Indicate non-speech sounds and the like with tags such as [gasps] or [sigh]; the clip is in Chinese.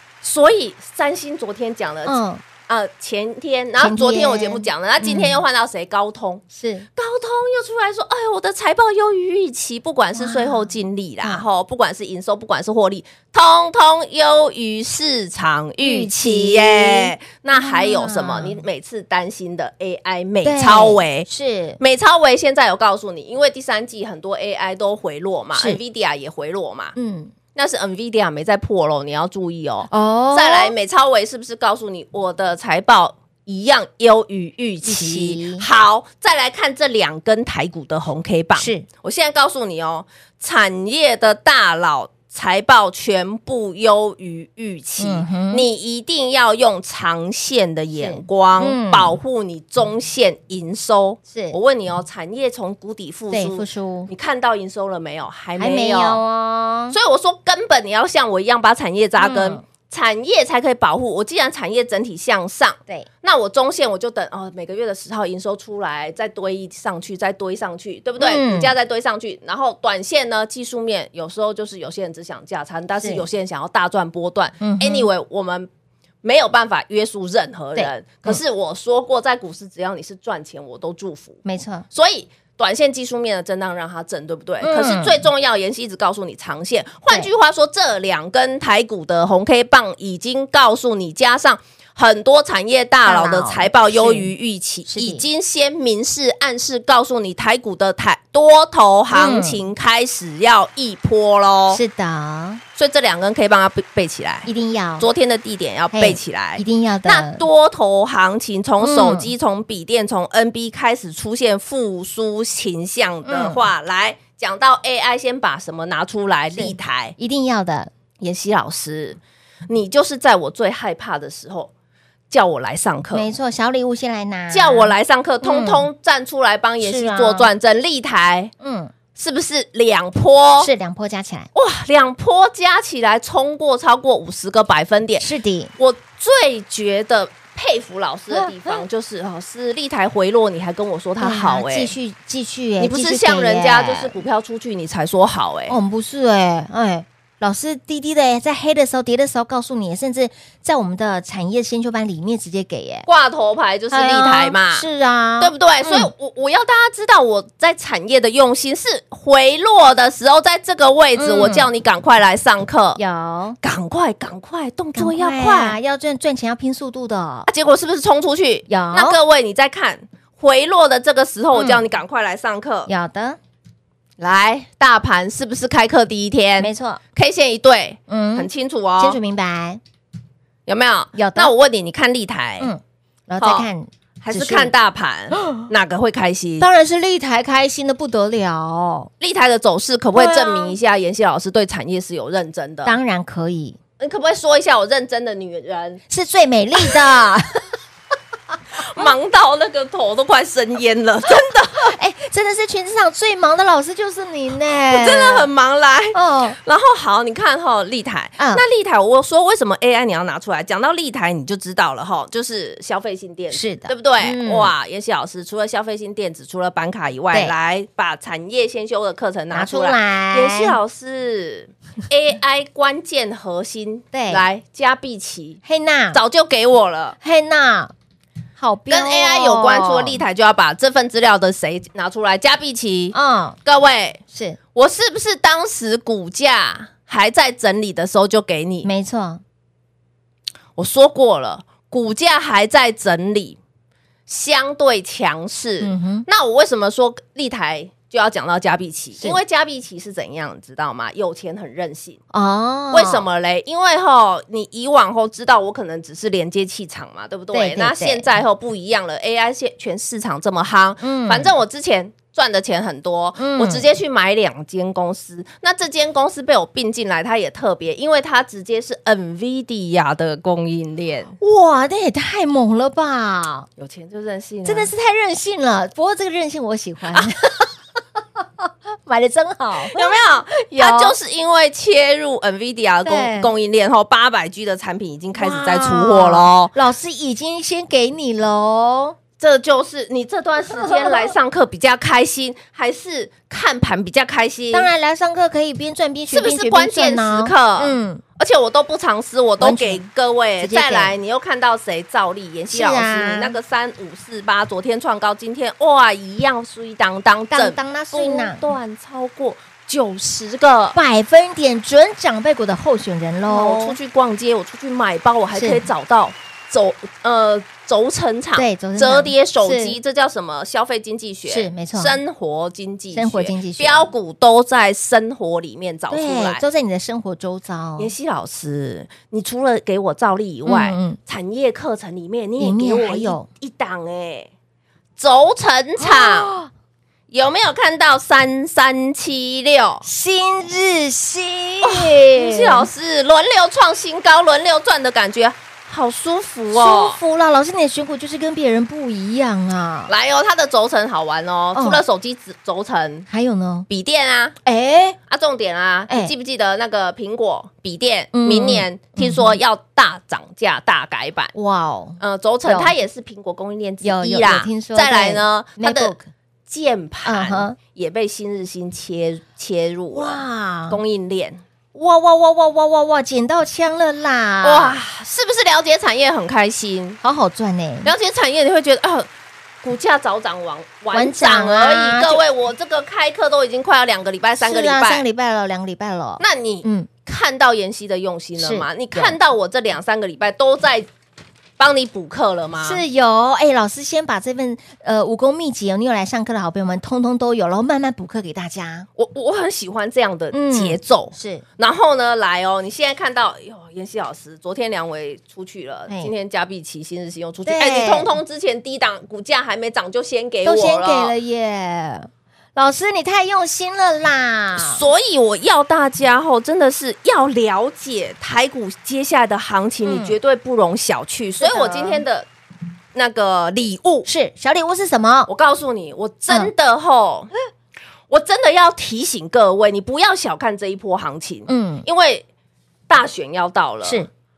所以三星昨天讲了，嗯，呃，前天，然后前昨天我天节目讲了，那今天又换到谁？高通。是高通又出来说：“哎，我的财报优于预期，不管是税后净利啦，哇嗯吼，不管是营收，不管是获利，通通优于市场预期啊耶。那还有什么？哇你每次担心的 AI 美超维对。是美超维现在有告诉你，因为第三季很多 AI 都回落嘛是，NVIDIA 也回落嘛，嗯那是 NVIDIA 没在破喽，你要注意哦。哦再来，美超维是不是告诉你我的财报一样优于预预期期？好，再来看这两根台股的红 K 棒。是我现在告诉你哦，产业的大佬财报全部优于预期，嗯哼你一定要用长线的眼光、是嗯保护你中线营收。是我问你哦，产业从谷底复对苏，复苏你看到营收了没有？还还没没有有哦，所以我说，根本你要像我一样把产业扎根，嗯产业才可以保护。我既然产业整体向上，对，那我中线我就等哦，每个月的十号营收出来，再堆上去，再堆上去，对不对？嗯股价再堆上去，然后短线呢，技术面有时候就是有些人只想价差，但是是有些人想要大赚波段。嗯哼 anyway，我们。没有办法约束任何嗯人，可是我说过，在股市只要你是赚钱，我都祝福。没错，所以短线技术面的震荡让它震，对不对？嗯可是最重要，妍希一直告诉你长线。换句话说，这两根台股的红 K 棒已经告诉你，加上。很多产业大佬大的佬财报优于预期是，的已经先明示暗示告诉你，台股的台多头行情开始要一波喽。是嗯的，所以这两根 K 棒要背背起来，一定要昨天的地点要嘿背起来一，定要的，那多头行情从嗯手机、从笔电、从 NB 开始出现复苏形象的话，嗯来讲到 AI，先把什么拿出来？是立台，一定要的，妍希老师，你就是在我最害怕的时候叫我来上课。没错，小礼物先来拿，叫我，来上课，通通站出来帮妍是希啊做转正。立台嗯，是不是两波？是两波加起来，哇，两波加起来冲过超过五十个百分点，是的，我最觉得佩服老师的地嗯方，就是老师立台回落，你还跟我说他好对啊哎继，续继续，哎你不继是续像给人家耶就是股票出去你才说好哎，哦，我们不是哎、哎，老师滴滴的、在黑的时候、跌的时候告诉你，甚至在我们的产业先修班里面直接给耶、挂头牌就是立台嘛，是啊，对不对？嗯所以我我要大家知道我在产业的用心是回落的时候，在这个位置，嗯我叫你赶快来上课，有赶快赶快，动作赶要啊快，要赚赚钱要拼速度的啊，，结果是不是冲出去？有那各位你再看回落的这个时候，我嗯叫你赶快来上课，有的，来，大盘是不是开课第一没天错， K 线一对，嗯，很清楚哦，清楚明白，有没有？有的那我问你，你看立台，嗯，然后再好看，还是指数看大 [gasps] 盘，哪个会开心？当然是立台开心的不得 [laughs] 了，立台的走势可不可以对啊证明一下，妍希老师对产业是有认真的？当然可以，你可不可以说一下，我认真的女人是最美丽的，嗯忙到那个头都快生烟了，真哎，真的是全职场最忙的老师就是你呢，真的很忙来。哦，然后好，你看哈、立台，嗯那立台，我说为什么 AI 你要拿出来？讲到立台，你就知道了哈、就是消费性电子，是的对不对？嗯哇，妍希老师除了消费性电子，除了板卡以外，对来把产业先修的课程拿拿出出来。来，妍希老师，AI 关键核心，对来加碧琪嘿娜，早就给我了。嘿娜，好标跟哦 AI 有关，除了立，台，就要把这份资料的谁拿出来？加碧琪，嗯，各位，是我是不是当时股价还在整理的时候就给你？没错，我说过了，股价还在整理，相对强势。嗯哼，那我为什么说立台就要讲到加币期？是因为加币期是怎样，你知道吗？有钱很任性。哦，为什？么嘞？因为吼，你以往后知道我可能只是连接气场嘛，对不对？对对那对现在后不一样了，AI 现全市场这么夯，嗯反正我之前。赚的钱很多，嗯我直接去买两间公司。那这间公司被我并进来，它也特别，因为它直接是 NVIDIA 的供应链，哇，那也太猛了吧！有钱就任性啊、真的是太任性了。不过这个任性我喜 [laughs] 欢，买的真好。有没有？有它就是因为切入 NVIDIA 的对供供应链后，八百 G 的产品已经开始在出货喽哇。老师已经先给你喽。这就是你这段时间来上课比较开心，还是看盘比较开心？当，然来上课可以边赚边学，是不边学是关键边赚啊时刻？？嗯，而且我都不藏私，我都完全给各位。直接给再来，你又看到谁？赵丽、妍希老师，是啊你那个三五四八，昨天创高，今天哇，一样水当当当正，当那碎不呢？断超过九十个。百分点准长辈股的候选人哦，我喽出。去逛街，我出去买包，我还是可以找到轴呃轴承厂，对轴承厂折叠手是机，这叫什么？消费经济学是没错生活经济学，生活经济学标股都在生活里面找出对，来。都在你的生活周遭。妍希老师，你除了给我照例以外，嗯嗯产业课程里面你里也面给还我有一一档哎、轴承厂、 [gasps] 有没有看到三三七六？新日新，哦妍希老师轮流创新高，轮流赚的感觉，好舒服舒哦。服啦！老师，你的选股就是跟别人不一样啊。来哦，它的轴承好玩哦，嗯除了手机轴轴承，还有呢？笔电啊哎，啊，重点啊，哎你记不记得那个苹果笔电，嗯明年听说要大涨价、大改版。哇哦，呃，轴承有它也是苹果供应链之有一有啦。有听说再来呢，对它的 MacBook 键嗯哼盘也被新日新切切入哇，哇，供应链哇哇哇哇哇哇哇，捡到枪了啦！哇，，是不是了解产业很开心？好好赚欸呢、了解产业，你会觉得啊、股价早涨晚晚涨晚而涨啊已。各位，我这个开课都已经快要两个礼拜、三个礼是啊三拜，个礼拜了，两个礼拜了。那你嗯，看到妍希的用心了吗？是你看到我这两三个礼拜都在帮你补课了吗？是有哎、老师先把这份呃武功秘籍哦，你有来上课的好朋友们，通通都有，然后慢慢补课给大家。我我很喜欢这样的嗯节奏。是然后呢，来哦，你现在看到哟，妍希老师，昨天梁伟出去了，嘿今天加碧奇、新日新又出去，对哎，你通通之前低档股价还没涨就先给我都先给了耶，老师你太用心了啦！所以我要大家吼，真的是要了解台股接下来的行情，嗯你绝对不容小觑。所以我今天的那个礼物，是小礼物是什么？我告诉你，我真的吼，我真的要提醒各位，你不要小看这一波行情，嗯，因为大选要到了，是，